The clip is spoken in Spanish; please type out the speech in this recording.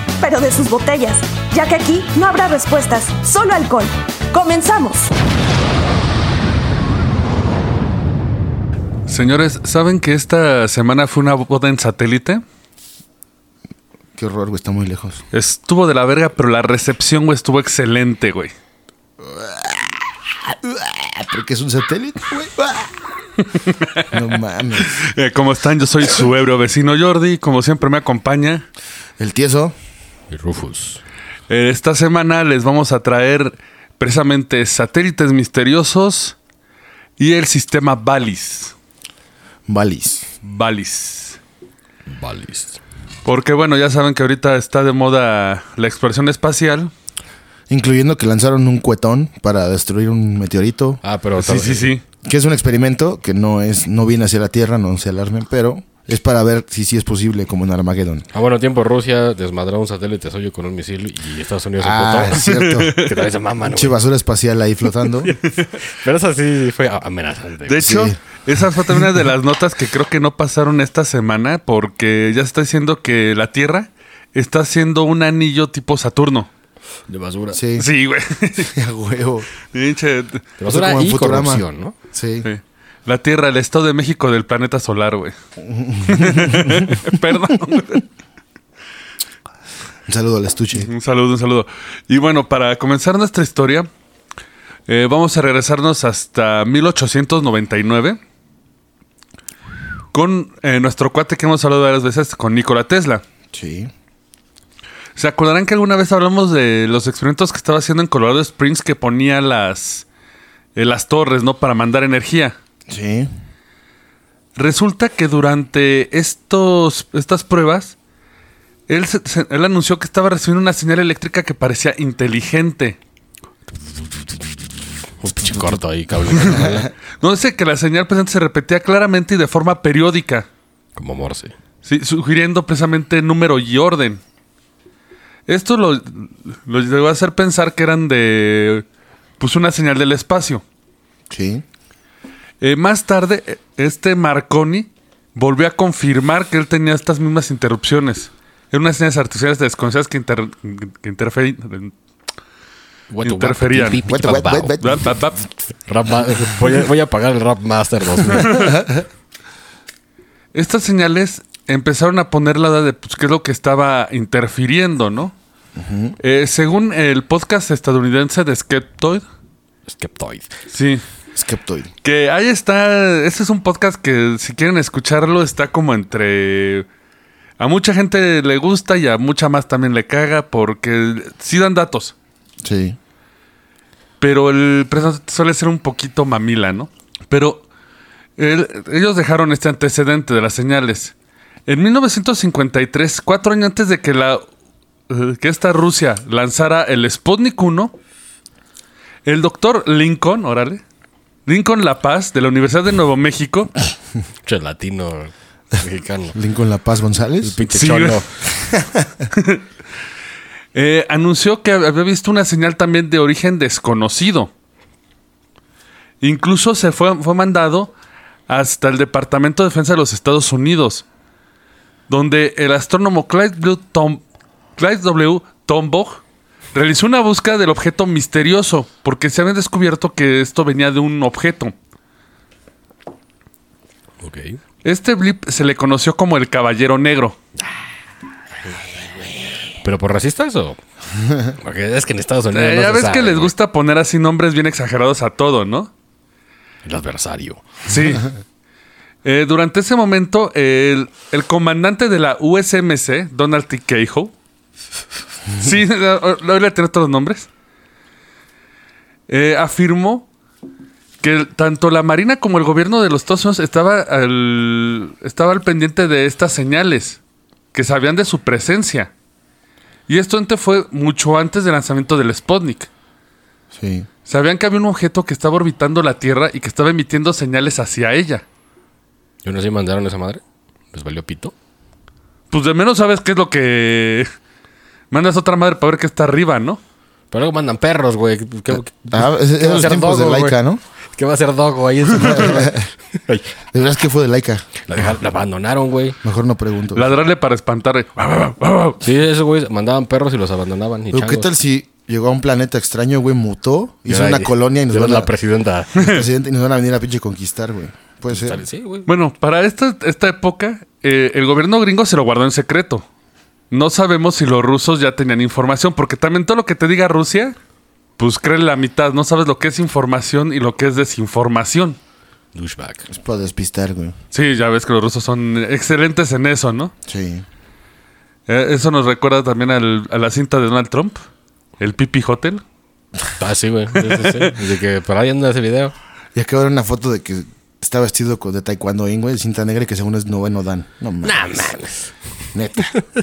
pero de sus botellas, ya que aquí no habrá respuestas, solo alcohol. ¡Comenzamos! Señores, ¿saben que esta semana fue una boda en satélite? Qué horror, güey, está muy lejos. Estuvo de la verga, pero la recepción, güey, estuvo excelente, güey. Porque Ah, es un satélite, güey. No mames. Eh, ¿Cómo están? Yo soy su ebrio vecino Jordi. Como siempre me acompaña. El tieso. Y Rufus. Eh, esta semana les vamos a traer precisamente satélites misteriosos y el sistema Valis. Valis. Valis. Balist. Porque bueno, ya saben que ahorita está de moda la exploración espacial. Incluyendo que lanzaron un cuetón para destruir un meteorito. Ah, pero Sí, sí, sí. Que es un experimento que no es, no viene hacia la Tierra, no se alarmen, pero es para ver si sí es posible como en Armageddon. A Ah, bueno tiempo Rusia desmadró un satélite suyo con un misil y Estados Unidos Ah, es se cierto. Que también se maman, Pinche güey. basura espacial ahí flotando. Pero esa sí fue a- amenazante. De güey. hecho, Sí. esa fue también una de las notas que creo que no pasaron esta semana porque ya está diciendo que la Tierra está haciendo un anillo tipo Saturno. De basura. Sí. Sí, güey. A huevo. Pinche- De basura Como en y Futurama. corrupción, ¿no? Sí. Sí. La Tierra, el Estado de México del planeta solar, güey. Perdón. Un saludo al estuche. Un saludo, un saludo. Y bueno, para comenzar nuestra historia, eh, vamos a regresarnos hasta 1899 con eh, nuestro cuate que hemos hablado varias veces, con Nikola Tesla. Sí. ¿Se acordarán que alguna vez hablamos de los experimentos que estaba haciendo en Colorado Springs que ponía las, eh, las torres, ¿no? Para mandar energía. Sí. Resulta que durante estos, estas pruebas, él, se- se- él anunció que estaba recibiendo una señal eléctrica que parecía inteligente. Un pinche corto ahí, cable. ¿no? No dice que la señal presente se repetía claramente y de forma periódica, Como Morse. ¿sí? sugiriendo precisamente número y orden. Esto lo, lo llegó a hacer pensar que eran de pues una señal del espacio. Sí. Eh, más tarde, eh, este Marconi volvió a confirmar que él tenía estas mismas interrupciones. Eran unas señales artificiales desconocidas que, inter- que interferían. Interferían. Wet, wet, wet, wet. Bap, bap, bap. Rap ma- voy, a, voy a pagar el Rap Master 2000. Estas señales empezaron a poner la edad de pues, qué es lo que estaba interfiriendo, ¿no? Eh, según el podcast estadounidense de Skeptoid, Skeptoid. sí, Skeptoid. que ahí está, este es un podcast que si quieren escucharlo está como entre... A mucha gente le gusta y a mucha más también le caga porque sí dan datos, Sí. pero el preso suele ser un poquito mamila, ¿no? Pero el- ellos dejaron este antecedente de las señales. En 1953, cuatro años antes de que la eh, que esta Rusia lanzara el Sputnik 1, el doctor Lincoln, órale, Lincoln La Paz de la Universidad de Nuevo México, Che, latino mexicano. Lincoln La Paz El González. pinche Sí, cholo. güey. eh, anunció que había visto una señal también de origen desconocido. Incluso se fue, fue mandado hasta el Departamento de Defensa de los Estados Unidos, donde el astrónomo Clyde W. Tom- Clyde W. Tombaugh realizó una búsqueda del objeto misterioso, porque se había descubierto que esto venía de un objeto. Ok. Este blip se le conoció como el Caballero Negro. ¿Pero por racistas o...? Porque es que en Estados Unidos Eh, no ya se ves sabe, que les güey. gusta poner así nombres bien exagerados a todo, ¿no? El adversario. Sí. Eh, durante ese momento, el, el comandante de la USMC, Donald T. Cahill. sí, lo voy a tener todos los nombres. eh, afirmó que el- tanto la Marina como el gobierno de los Estados Unidos estaba al, estaba al pendiente de estas señales, que sabían de su presencia. Y esto ente fue mucho antes del lanzamiento del Sputnik. Sí. Sabían que había un objeto que estaba orbitando la Tierra y que estaba emitiendo señales hacia ella. ¿Y uno sí mandaron esa madre? ¿Les valió pito? Pues de menos sabes qué es lo que. Mandas otra madre para ver qué está arriba, ¿no? Pero luego mandan perros, güey. ¿Qué- qué- Ah, es- eran los Ser tiempos dogo, de güey. Laika, ¿no? que va a ser Dogo ahí en su madre. Ay, De verdad es que fue de laica. la, dejaron- la abandonaron, güey. Mejor no pregunto. Ladrarle para espantar. eh, Sí, esos güey mandaban perros y los abandonaban. Y Pero ¿Qué changos. tal si llegó a un planeta extraño, güey, mutó, Y hizo ahora una ya- colonia y nos ya van ves a... la presidenta. presidente y nos van a venir a pinche conquistar, güey. Puede ser. Sí, güey. Bueno, para esta, esta época, eh, el gobierno gringo se lo guardó en secreto. No sabemos si los rusos ya tenían información, porque también todo lo que te diga Rusia, pues cree la mitad. No sabes lo que es información y lo que es desinformación. Douchebag. Es para despistar, güey. Sí, ya ves que los rusos son excelentes en eso, ¿no? Sí. Eh, eso nos recuerda también al- a la cinta de Donald Trump, el Pipi Hotel. Ah, sí, güey. Sí, sí, sí. Desde que por ahí anda ese video. Y acabo de ver una foto de que está vestido con- de taekwondo in, güey, de cinta negra y que según es noveno dan. No mames. Nah, mames. Neta.